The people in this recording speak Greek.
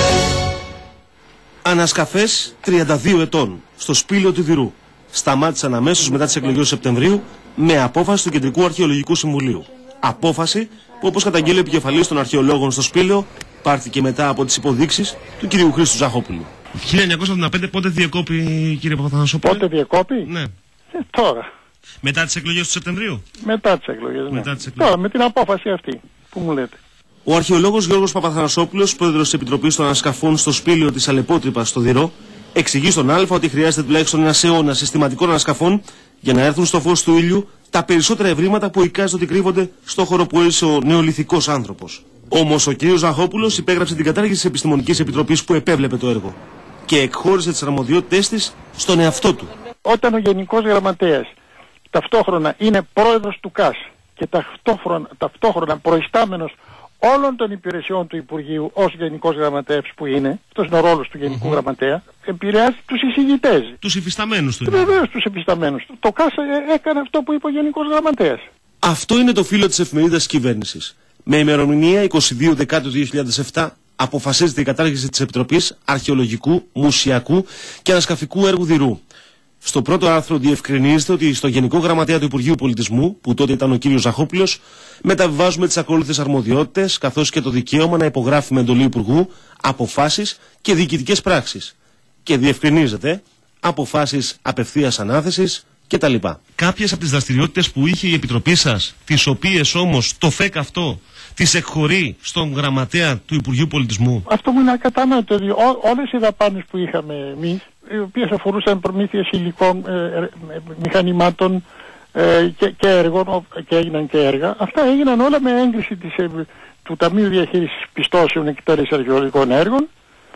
Ανασκαφές 32 ετών στο σπήλαιο του Δηρού. Σταμάτησαν αμέσως μετά τις εκλογές του Σεπτεμβρίου με απόφαση του Κεντρικού Αρχαιολογικού Συμβουλίου. Απόφαση που, όπως καταγγέλει ο επικεφαλής των αρχαιολόγων στο σπήλαιο, πάρθηκε μετά από τις υποδείξεις του κ. Χρήστου Ζαχόπουλου. 1975 πότε διεκόπη, κύριε Παπαθανασόπουλο. Πότε διεκόπη; Ναι. Ε, τώρα. Μετά τις εκλογές του Σεπτεμβρίου; Μετά τις εκλογές. Ναι. Μετά τις εκλογές. Τώρα, με την απόφαση αυτή που μου λέτε. Ο αρχαιολόγος Γιώργος Παπαθανασόπουλος, πρόεδρος της Επιτροπής των Ανασκαφών στο σπήλαιο της Αλεπότρυπα στο Δηρό, εξηγεί στον Α ότι χρειάζεται τουλάχιστον ένας αιώνας συστηματικών ανασκαφών για να έρθουν στο φως του ήλιου τα περισσότερα ευρήματα που εικάζεται ότι κρύβονται στο χώρο που έζησε ο νεολιθικό άνθρωπος. Όμως ο κ. Ζαχόπουλος υπέγραψε την κατάργηση της Επιστημονικής Επιτροπής που επέβλεπε το έργο και εκχώρησε τις αρμοδιότητές της στον εαυτό του. Όταν ο Γενικός Γραμματέας ταυτόχρονα είναι πρόεδρος του ΚΑΣ και ταυτόχρονα, ταυτόχρονα προϊστάμενος όλων των υπηρεσιών του Υπουργείου ως Γενικός Γραμματέας που είναι, αυτός είναι ο ρόλος του Γενικού Γραμματέα, επηρεάζει τους εισηγητές. Τους υφισταμένους του. Βεβαίως τους επισταμένους του. Το ΚΑΣ ε, έκανε αυτό που είπε ο Γενικός Γραμματέας. Αυτό είναι το φύλλο της εφημερίδας τη κυβέρνησης. Με ημερομηνία 22 Δεκάτου 2007 αποφασίζεται η κατάργηση της Επιτροπής Αρχαιολογικού, Μουσιακού και Ανασκαφικού Έργου Δηρού. Στο πρώτο άρθρο διευκρινίζεται ότι στο Γενικό Γραμματέα του Υπουργείου Πολιτισμού, που τότε ήταν ο κ. Ζαχόπουλος, μεταβιβάζουμε τις ακόλουθε αρμοδιότητες, καθώς και το δικαίωμα να υπογράφει με εντολή Υπουργού αποφάσεις και διοικητικές πράξεις. Και διευκρινίζεται αποφάσεις απευθείας ανάθεσης κτλ. Κάποιες από τις δραστηριότητες που είχε η Επιτροπή σας, τις οποίες όμως το ΦΕΚ αυτό τις εκχωρεί στον γραμματέα του Υπουργείου Πολιτισμού; Αυτό μου είναι ακατανόητο. διότι ό- όλες οι δαπάνες που είχαμε εμείς, οι οποίες αφορούσαν προμήθειες υλικών, ε, ε, ε, μηχανημάτων ε, και, και έργων, ο- και έγιναν και έργα, αυτά έγιναν όλα με έγκριση της, ε, του Ταμείου Διαχείρισης Πιστώσεων Εκτέλεσης Αρχαιολογικών Έργων